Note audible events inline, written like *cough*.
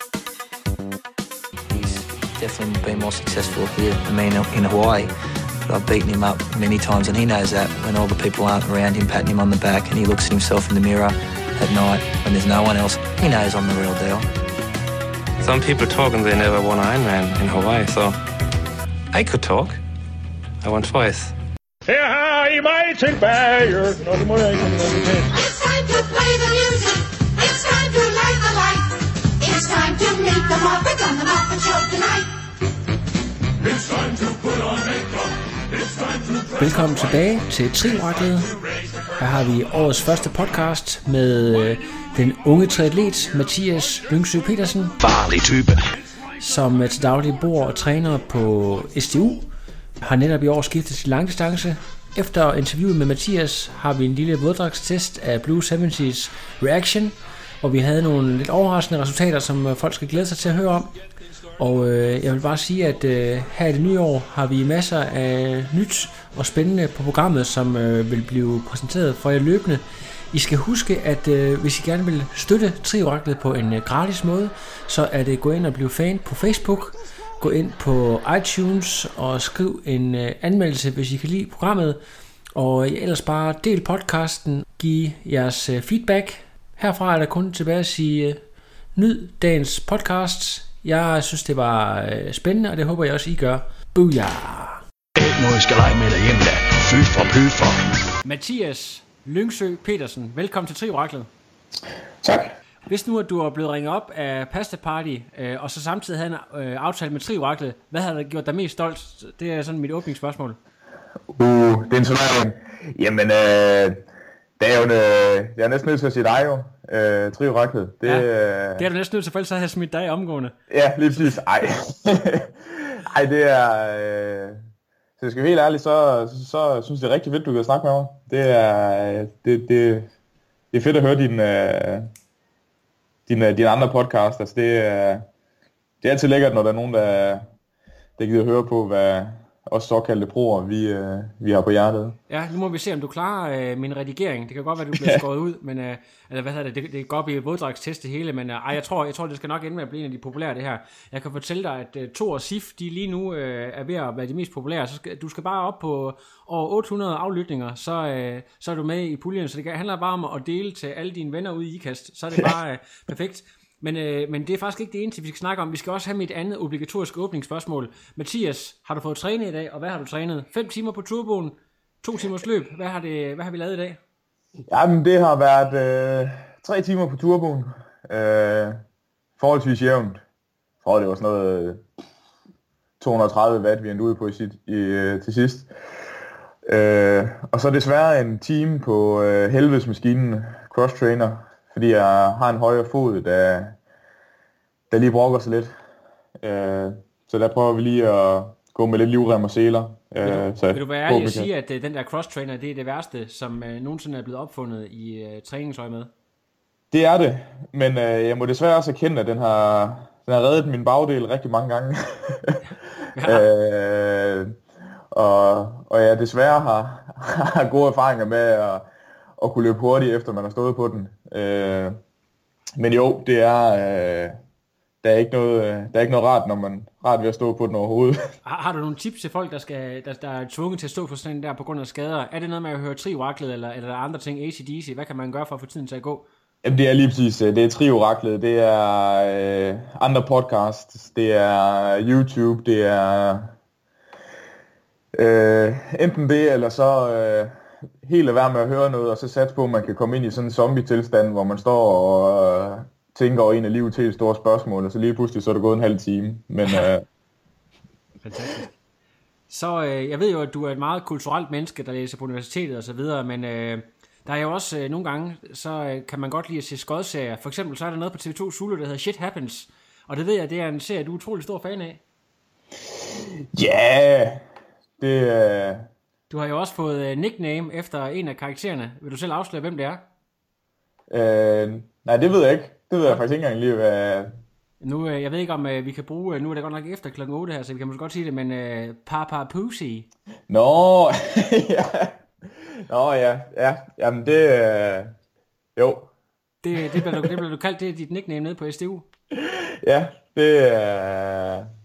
He's definitely been more successful here than me in, in Hawaii. But I've beaten him up many times, and he knows that when all the people aren't around him patting him on the back and he looks at himself in the mirror at night when there's no one else, he knows I'm the real deal. Some people talk and they never won Ironman in Hawaii, so I could talk. I won twice. Her har I mig tilbage. Nå, det må jeg ikke. It's time to play the music. It's time to light the light. It's time to meet the Muppets on the Muppet Show tonight. Velkommen tilbage til Trioraklet. Her har vi årets første podcast med øh, den unge triatlet Mathias Lyngsø Petersen, farlig type. som øh, til daglig bor og træner på SDU. Har netop i år skiftet til langdistance. Efter interviewet med Mathias har vi en lille våddragstest af Blue 70's Reaction, og vi havde nogle lidt overraskende resultater, som øh, folk skal glæde sig til at høre om. Og øh, jeg vil bare sige, at øh, her i det nye år har vi masser af nyt og spændende på programmet, som øh, vil blive præsenteret for jer løbende. I skal huske, at øh, hvis I gerne vil støtte Trioraklet på en øh, gratis måde, så er det gå ind og blive fan på Facebook. Gå ind på iTunes og skriv en øh, anmeldelse, hvis I kan lide programmet. Og øh, ellers bare del podcasten, giv jeres øh, feedback. Herfra er der kun tilbage at sige nyd dagens podcast. Jeg synes, det var spændende, og det håber jeg også, I gør. Booyah! Ikke noget, skal lege med derhjemme da. Fy for py for. Mathias Lyngsø Petersen, velkommen til Trioraklet. Tak. Hvis nu, at du er blevet ringet op af Pasta Party, øh, og så samtidig havde en øh, aftale med Trioraklet, hvad har der gjort dig mest stolt? Det er sådan mit åbningsspørgsmål. Uh, det er en turnering. Jamen, øh, det er jo en, øh, jeg er næsten nødt til at sige dig jo. Øh, Trio Raklet. Det, Ja, øh, Det er du næsten nødt til, for ellers så havde jeg smidt dig omgående. ja, lige præcis. Ej. *laughs* Ej, det er... Øh, så jeg skal være helt ærlig, så, så, så synes jeg det er rigtig fedt, du kan snakke med mig. Det er, øh, det, det, det er fedt at høre din, øh, dine, øh, dine andre podcasts. Altså, det, er, det er altid lækkert, når der er nogen, der, der gider høre på, hvad os såkaldte proer, vi, øh, vi har på hjertet. Ja, nu må vi se, om du klarer øh, min redigering. Det kan godt være, du bliver *laughs* skåret ud, men øh, eller hvad hedder det, det, det går op i våddragstest det hele, men øh, ej, jeg, tror, jeg tror, det skal nok ende med at blive en af de populære, det her. Jeg kan fortælle dig, at øh, Thor og Sif, de lige nu øh, er ved at være de mest populære, så skal, du skal bare op på over 800 aflytninger, så, øh, så er du med i puljen, så det handler bare om at dele til alle dine venner ude i IKAST, så er det *laughs* bare øh, perfekt. Men, øh, men det er faktisk ikke det eneste, vi skal snakke om. Vi skal også have mit andet obligatoriske åbningsspørgsmål. Mathias, har du fået trænet i dag, og hvad har du trænet? 5 timer på turboen, to timers løb. Hvad har, det, hvad har vi lavet i dag? Jamen, det har været øh, tre timer på turboen. Øh, forholdsvis jævnt. Jeg tror, det var sådan noget øh, 230 watt, vi endte ude på i sit, i, øh, til sidst. Øh, og så desværre en time på øh, helvedesmaskinen cross-trainer, fordi jeg har en højre fod, der, der lige brokker sig lidt. Øh, så der prøver vi lige at gå med lidt livrem og seler. Øh, så Vil du være ærlig kan- sige, at øh, den der cross-trainer, det er det værste, som øh, nogensinde er blevet opfundet i øh, træningsøje med? Det er det, men øh, jeg må desværre også erkende, at den har, den har reddet min bagdel rigtig mange gange. *laughs* *laughs* øh, og, og jeg desværre har, har gode erfaringer med at, at kunne løbe hurtigt, efter man har stået på den. Øh, men jo, det er, øh, der, er ikke noget, øh, der er ikke noget rart, når man rart ved at stå på den overhovedet. *laughs* Har, har du nogle tips til folk, der, skal, der, der er tvunget til at stå på sådan der på grund af skader? Er det noget med at høre trioraklet, eller, eller er der andre ting, ACDC? Hvad kan man gøre for at få tiden til at gå? Jamen, det er lige præcis, øh, det er Trioraklet, det er øh, andre podcasts, det er YouTube, det er øh, enten det, eller så øh, helt lade være med at høre noget, og så satse på, at man kan komme ind i sådan en zombie-tilstand, hvor man står og øh, tænker over en af livets helt store spørgsmål, og så lige pludselig så er der gået en halv time. Men *laughs* øh, Fantastisk. Så øh, jeg ved jo, at du er et meget kulturelt menneske, der læser på universitetet og så videre, men øh, der er jo også øh, nogle gange, så øh, kan man godt lide at se skodserier. For eksempel så er der noget på TV2 Zulu, der hedder Shit Happens. Og det ved jeg, det er en serie, du er utrolig stor fan af. ja, det, øh, Du har jo også fået øh, nickname efter en af karaktererne. Vil du selv afsløre, hvem det er? øh, nej, det ved jeg ikke. Det ved jeg faktisk ikke engang lige, hvad... Nu, øh, jeg ved ikke om øh, vi kan bruge, øh, nu er det godt nok efter klokken 8 her, så vi kan måske godt sige det, men øh, Papa Pussy. Nå, *laughs* ja. Nå ja, ja, jamen det, øh, jo, Det, det, bliver du, det bliver du kaldt, det er dit nickname nede på SDU. *laughs* ja, det er,